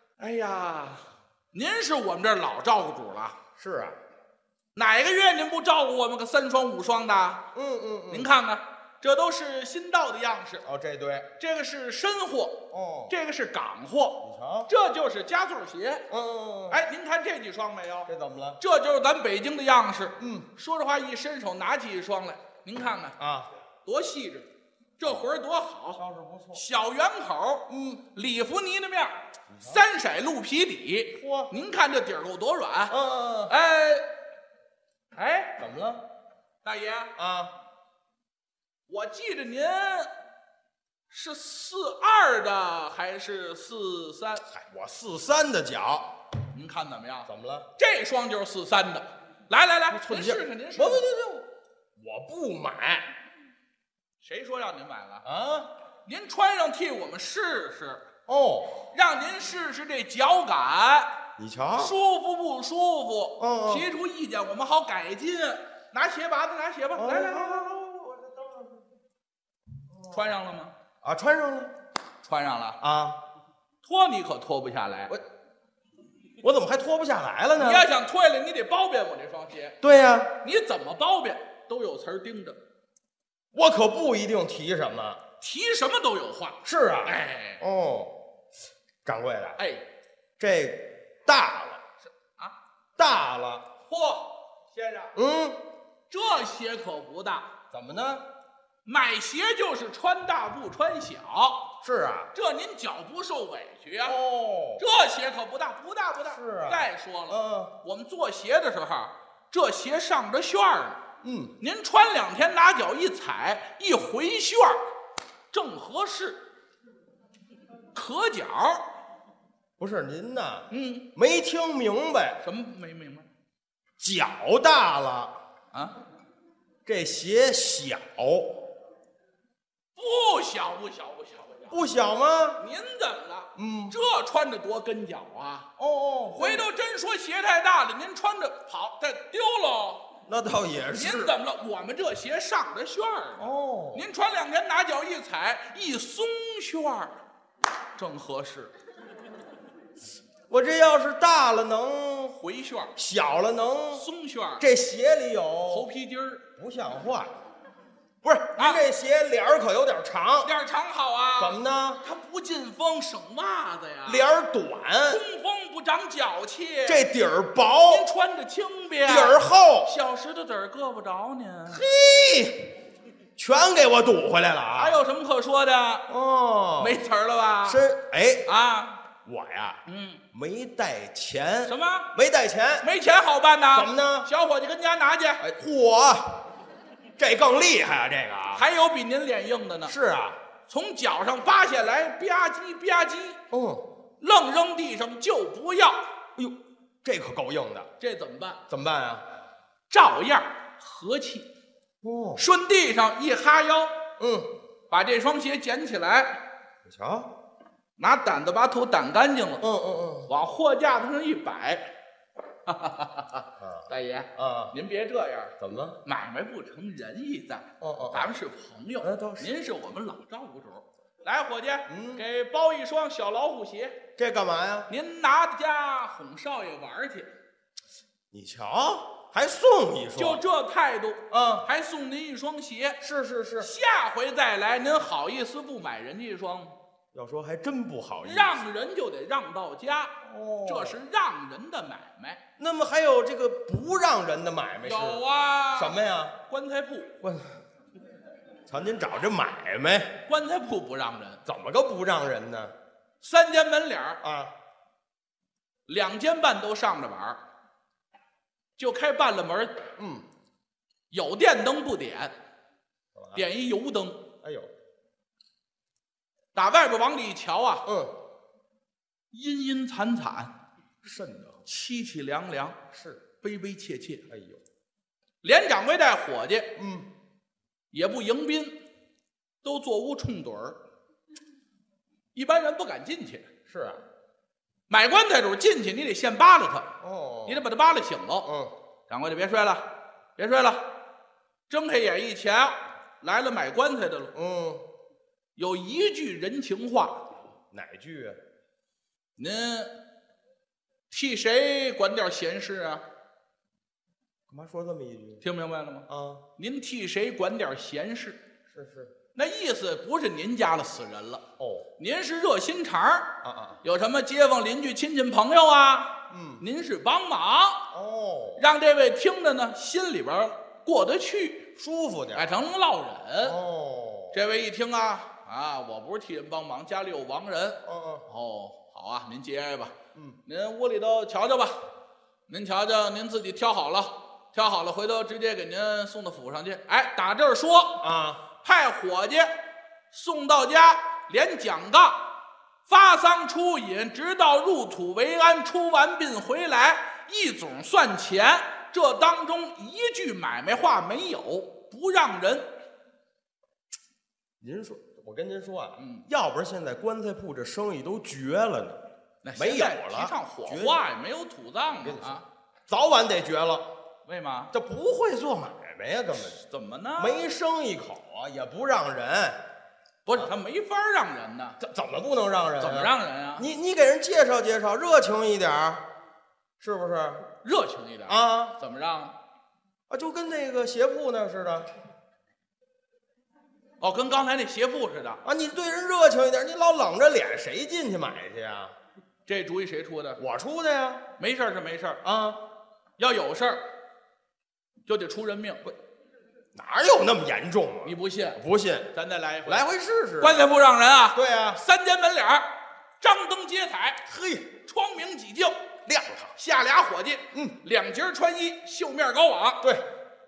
哎呀，您是我们这儿老照顾主了，是啊，哪个月您不照顾我们个三双五双的？嗯嗯嗯，您看看，这都是新到的样式，哦，这对，这个是深货，哦，这个是港货，你瞧，这就是家穗儿鞋。嗯嗯嗯，哎，您看这几双没有？这怎么了？这就是咱北京的样式。嗯说着话一伸手拿起一双来，您看看啊，多细致，这活儿多好。倒是不错，小圆口，嗯，里弗尼的面儿，三色鹿皮底。嚯，您看这底儿够多软嗯！嗯嗯，哎，哎，怎么了？大爷，啊，我记着您是四二的还是四三？嗨，我四三的脚，您看怎么样？怎么了？这双就是四三的。来来来，您劲儿哎试试，您试不不不试。不，我不买谁说让您买了？啊！您穿上替我们试试，哦，让您试试这脚感。你瞧舒服不舒服？嗯嗯提出意见，我们好改进。拿鞋拔子，拿鞋吧，哦来来来来来，穿上了吗？啊，穿上了穿上了，啊，脱你可脱不下来。我我怎么还脱不下来了你要呢？想脱下来，你得包遍我这双鞋。对呀、你怎么包遍都有词儿盯着，我可不一定提什么。提什么都有话。是啊，哎哦，掌柜的，哎，这大了啊，大了，嚯，先生，嗯，这鞋可不大，怎么呢？买鞋就是穿大不穿小，是啊，这您脚不受委屈啊。哦，这鞋可不大，不大不大。是啊再说了，嗯我们做鞋的时候，这鞋上着旋儿呢，嗯，您穿两天，拿脚一踩，一回旋儿，正合适，可脚。不是您呐，嗯，没听明白，什么没明白脚大了，啊？这鞋小，不小不小不小不小，不小吗？您怎么了？嗯，这穿着多跟脚啊！哦哦，回头真说鞋太大了，您穿着跑太丢喽。那倒也您是。怎么了？我们这鞋上着旋儿呢。哦，您穿两天，拿脚一踩，一松旋儿，正合适。我这要是大了能，回旋儿，小了能，松旋儿，这鞋里头有皮筋儿，不像话。不是，您啊这鞋脸儿可有点长，链儿长好啊。怎么呢？它不进风，省袜子呀。脸儿短，通风不长脚气，这底儿薄，您穿着轻便，底儿厚，小石头子儿硌不着您，嘿，全给我堵回来了啊！还有什么可说的？哦，哎没词儿了吧？身哎，啊，我呀嗯，没带钱，什么？没带钱，没钱好办呐？怎么呢小伙计跟家拿去，哎，嚯，这更厉害啊！这个啊，还有比您脸硬的呢，是啊，从脚上扒下来，吧唧吧唧，哦，愣扔地上就不要，哎呦，这可够硬的，这怎么办？怎么办啊？照样和气，哦，顺地上一哈腰，嗯，把这双鞋捡起来，你瞧，拿掸子把土掸干净了，嗯嗯往货架子上一摆。 大爷，嗯，啊，您别这样，怎么了？买卖不成仁义在，哦哦咱们是朋友哎倒，是您是我们老赵股主。来，伙计，嗯给包一双小老虎鞋，这干嘛呀？您拿家哄少爷玩儿去。你瞧，还送一就双，这态度，嗯，还送您一双鞋，是是是，下回再来，您好意思不买人家一双吗？要说还真不好意思。让人就得让到家，哦这是让人的买卖。那么还有这个不让人的买卖是有啊，什么呀？棺材铺？我，瞧您找这买卖，棺材铺不让人，怎么个不让人呢？三间门脸儿，啊，两间半都上着板儿，就开半了门儿，嗯，有电灯不点，怎么了点一油灯，哎呦，打外边往里一瞧啊，嗯，阴阴惨惨，瘆得慌，凄凄凉凉，是，悲悲切切。哎呦，连掌柜带伙计嗯，也不迎宾，都坐屋冲盹儿，一般人不敢进去。是啊，买棺材主进去，你得先扒拉他，哦你得把他扒拉醒了。嗯，掌柜的，别睡了，别睡了，睁开眼一瞧，来了买棺材的了。嗯，有一句人情话，哪句啊？您替谁管点闲事啊？干嘛说这么一句听明白了吗？啊？您替谁管点闲事？是是，那意思不是您家了死人了，哦，您是热心肠儿，啊啊，有什么街坊邻居、亲戚朋友啊，嗯，您是帮忙，哦，让这位听着呢心里边儿过得去。舒服点，改成落忍。哦，这位一听啊啊，我不是替人帮忙，家里有亡人。嗯嗯哦，好啊，您节哀吧，嗯，您屋里头瞧瞧吧，您瞧瞧，您自己挑好了，挑好了，回头直接给您送到府上去。哎，打这儿说，啊，派伙计送到家，连讲杠，发丧出引，直到入土为安，出完殡回来，一总算钱。这当中一句买卖话没有，不让人。您说，我跟您说啊，嗯要不然现在棺材铺这生意都绝了呢。那现没有在了提倡火绝化也没有土葬跟了你说啊？早晚得绝了，为嘛？这不会做买卖呀、根本怎么呢？没生意口啊，也不让人，不是他没法让人呢，怎怎么不能让人、怎么？让人啊？你你给人介绍介绍，热情一点儿，是不是？热情一点，啊怎么让？啊，就跟那个鞋铺那似的哦，跟刚才那鞋铺似的，啊，你对人热情一点，你老冷着脸，谁进去买去呀？这主意谁出的？我出的呀，没事儿是没事儿，啊，要有事儿就得出人命。哪有那么严重啊？你不信？不信，咱再来一回。，来回试试。棺材铺让人啊，对啊，三间门脸儿，张灯结彩，嘿，窗明几净，亮堂，下俩伙计，嗯，两截儿穿衣，绣面高网，对，